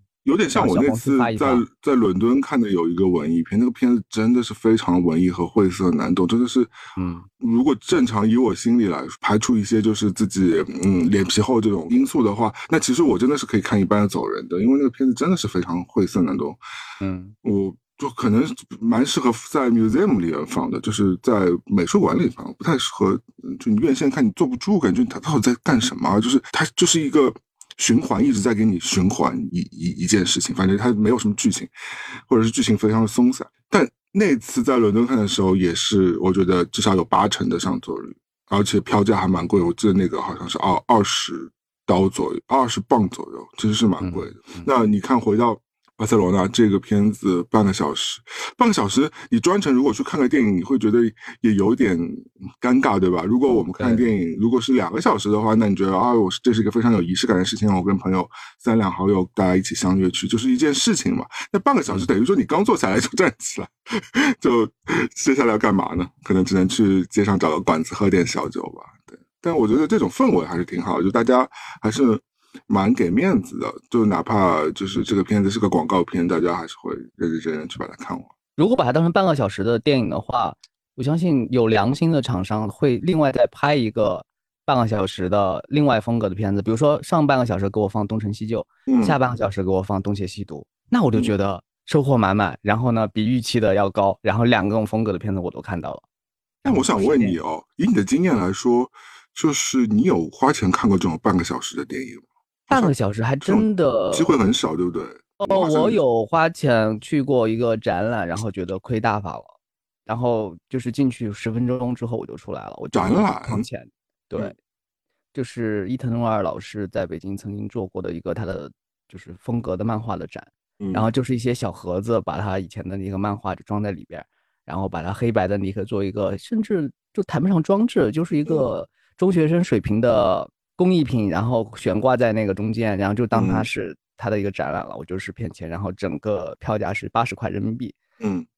有点像我那次在在伦敦看的有一个文艺片，那个片子真的是非常文艺和晦涩难懂，真的是，嗯，如果正常以我心里来排除一些就是自己嗯脸皮厚这种因素的话，那其实我真的是可以看一半走人的，因为那个片子真的是非常晦涩难懂，嗯，我。就可能蛮适合在 museum 里面放的，就是在美术馆里放，不太适合。就你院线看，你坐不住，感觉他到底在干什么？就是他就是一个循环，一直在给你循环一一一件事情。反正他没有什么剧情，或者是剧情非常的松散。但那次在伦敦看的时候，也是我觉得至少有八成的上座率，而且票价还蛮贵。我记得那个好像是二二十刀左右，二十磅左右，其实是蛮贵的。那你看回到。巴塞罗那这个片子半个小时，半个小时，你专程如果去看个电影，你会觉得也有点尴尬，对吧？如果我们看电影，如果是两个小时的话，那你觉得啊，我这是一个非常有仪式感的事情，我跟朋友三两好友大家一起相约去，就是一件事情嘛。那半个小时等于说你刚坐下来就站起来，就接下来要干嘛呢？可能只能去街上找个馆子喝点小酒吧。对，但我觉得这种氛围还是挺好，就大家还是。蛮给面子的，就哪怕就是这个片子是个广告片，大家还是会认认真真去把它看完。如果把它当成半个小时的电影的话，我相信有良心的厂商会另外再拍一个半个小时的另外风格的片子，比如说上半个小时给我放《东成西就》，下半个小时给我放《东邪西毒》，那我就觉得收获满满。然后呢，比预期的要高，然后两种风格的片子我都看到了。那我想问你哦，以你的经验来说，就是你有花钱看过这种半个小时的电影吗？半个小时还真的机会很少，对不对？哦，我有花钱去过一个展览，然后觉得亏大发了，然后就是进去十分钟之后我就出来了。我展览花钱，对，就是伊藤润二老师在北京曾经做过的一个他的就是风格的漫画的展，然后就是一些小盒子，把他以前的那个漫画就装在里边，然后把它黑白的尼克做一个，甚至就谈不上装置，就是一个中学生水平的。工艺品，然后悬挂在那个中间，然后就当它是它的一个展览了。我就是骗钱，然后整个票价是八十块人民币。嗯，